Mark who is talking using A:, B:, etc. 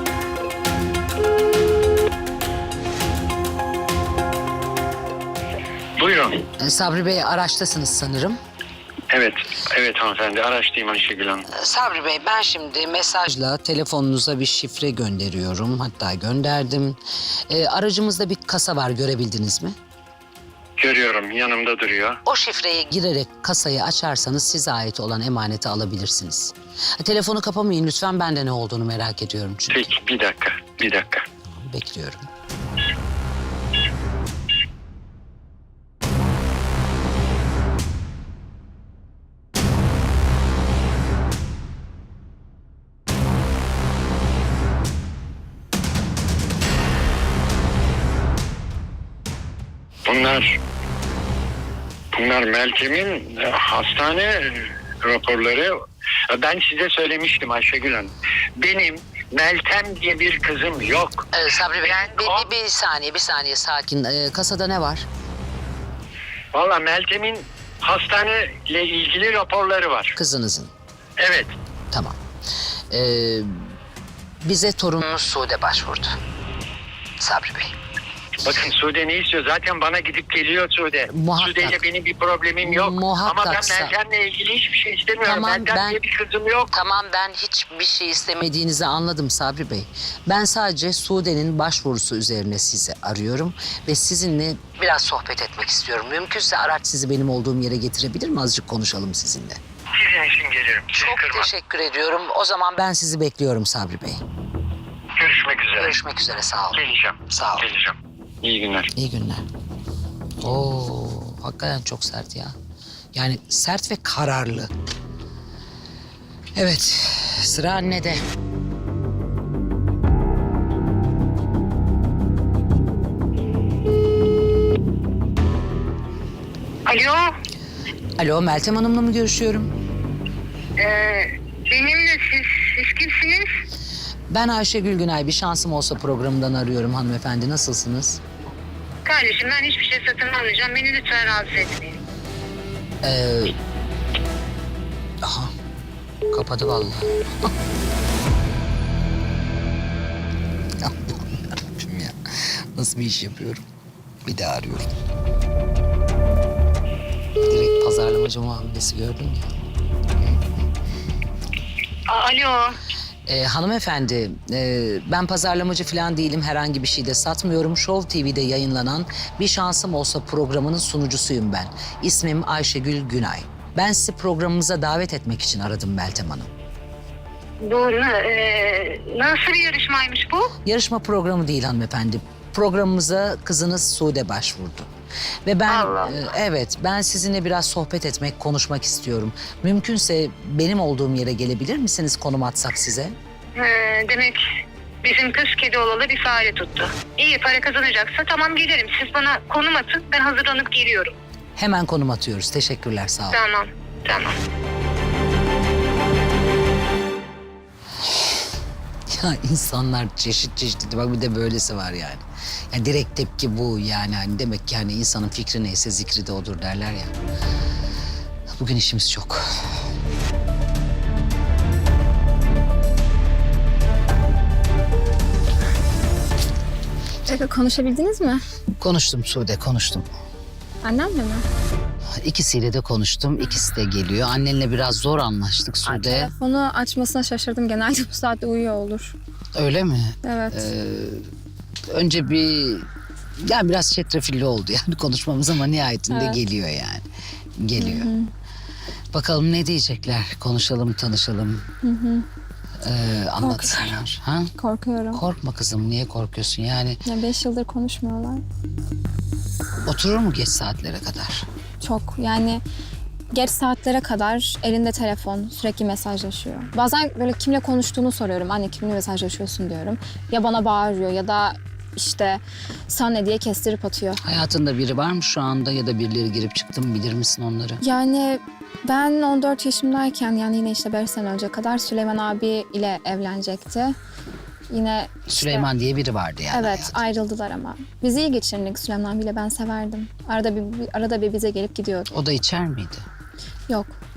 A: Buyurun.
B: Ee, Sabri Bey araçtasınız sanırım.
A: Evet, evet hanımefendi. Araçtayım Ayşegül Hanım.
B: Ee, Sabri Bey ben şimdi mesajla telefonunuza bir şifre gönderiyorum. Hatta gönderdim. Ee, aracımızda bir kasa var görebildiniz mi?
A: Görüyorum, yanımda duruyor.
B: O şifreye girerek kasayı açarsanız size ait olan emaneti alabilirsiniz. Ha, Telefonu kapamayın lütfen ben de ne olduğunu merak ediyorum çünkü.
A: Peki, bir dakika, bir dakika.
B: Bekliyorum.
A: Bunlar, bunlar Meltem'in e, hastane raporları. E, Ben size söylemiştim Ayşegül Hanım. Benim Meltem diye bir kızım yok.
B: Ee, Sabri Bey
A: Ben
B: bir,
A: o-
B: bir, bir saniye bir saniye sakin. Ee, kasada ne var?
A: Valla Meltem'in hastaneyle ilgili raporları var.
B: Kızınızın.
A: Evet.
B: Tamam. Ee, bize torununuz Sude başvurdu. Sabri Bey.
A: Bakın Sude ne istiyor? Zaten bana gidip geliyor Sude.
B: Muhakkak.
A: Sude'yle benim bir problemim yok.
B: Muhakkak
A: Ama ben Meltem'le ilgili hiçbir şey istemiyorum.
B: Tamam,
A: Meltem
B: ben-
A: diye bir kızım yok.
B: Tamam ben hiçbir şey istemediğinizi anladım Sabri Bey. Ben sadece Sude'nin başvurusu üzerine sizi arıyorum ve sizinle biraz sohbet etmek istiyorum. Mümkünse araç sizi benim olduğum yere getirebilir mi? Azıcık konuşalım sizinle.
A: Sizin için gelirim. Sizi
B: Çok
A: kırmam.
B: teşekkür ediyorum. O zaman ben sizi bekliyorum Sabri Bey.
A: Görüşmek üzere.
B: Görüşmek üzere sağ olun.
A: Geleceğim.
B: Sağ ol.
A: Geleceğim. İyi günler.
B: İyi günler. Oo, hakikaten çok sert ya. Yani sert ve kararlı. Evet, sıra annede.
C: Alo,
B: Alo, Meltem Hanım'la mı görüşüyorum?
C: ee, benimle siz, siz kimsiniz?
B: Ben Ayşegül Günay, bir şansım olsa programından arıyorum hanımefendi. Nasılsınız?
C: Kardeşim ben hiçbir şey satın almayacağım. Beni lütfen rahatsız etmeyin.
B: Ee, aha, kapadı vallahi. Allah'ım yarabbim ya. Nasıl bir iş yapıyorum? Bir daha arıyorum. Direkt pazarlamacı muamelesi gördün mü?
C: A- Alo,
B: Ee, hanımefendi, e, ben pazarlamacı falan değilim. Herhangi bir şey de satmıyorum. Show TV'de yayınlanan Bir Şansım Olsa programının sunucusuyum ben. İsmim Ayşegül Günay. Ben sizi programımıza davet etmek için aradım Meltem Hanım.
C: bu ee, nasıl bir yarışmaymış bu?
B: Yarışma programı değil hanımefendi. Programımıza kızınız Sude başvurdu. Ve ben
C: Allah Allah.
B: e, evet ben sizinle biraz sohbet etmek, konuşmak istiyorum. Mümkünse benim olduğum yere gelebilir misiniz konum atsak size?
C: Ee, demek bizim kız kedi olalı bir fare tuttu. İyi para kazanacaksa tamam gelirim. Siz bana konum atın, ben hazırlanıp geliyorum.
B: Hemen konum atıyoruz. Teşekkürler sağ olun.
C: Tamam, tamam.
B: Ya insanlar çeşit çeşit bak bir de böylesi var yani. Yani direkt tepki bu yani hani demek ki yani insanın fikri neyse zikri de odur derler ya. Bugün işimiz çok.
D: Peki konuşabildiniz mi?
B: Konuştum Sude konuştum.
D: Annemle mi?
B: İkisiyle de konuştum. İkisi de geliyor. Annenle biraz zor anlaştık Sude.
D: Telefonu açmasına şaşırdım. Genelde bu saatte uyuyor olur.
B: Öyle mi?
D: Evet.
B: Önce bir yani biraz çetrefilli oldu yani konuşmamız ama nihayetinde
D: Evet.
B: geliyor yani. Geliyor. Bakalım ne diyecekler. Konuşalım, tanışalım. Ee, anlatsınlar. Ha?
D: Korkuyorum.
B: Korkma kızım. Niye korkuyorsun? Yani
D: ya beş yıldır konuşmuyorlar.
B: oturur mu geç saatlere kadar?
D: Çok yani geç saatlere kadar elinde telefon sürekli mesajlaşıyor. Bazen böyle kimle konuştuğunu soruyorum. Anne kimle mesajlaşıyorsun diyorum. Ya bana bağırıyor ya da işte sana ne diye kestirip atıyor.
B: Hayatında biri var mı şu anda ya da birileri girip çıktı mı bilir misin onları?
D: Yani ben 14 yaşımdayken yani yine işte 5 sene önce kadar Süleyman abi ile evlenecekti. Yine işte-
B: Süleyman diye biri vardı yani.
D: Evet
B: hayatında.
D: ayrıldılar ama. Biz iyi geçirdik Süleyman abiyle ben severdim. Arada bir, arada bir bize gelip gidiyordu.
B: O da içer miydi?
D: Yok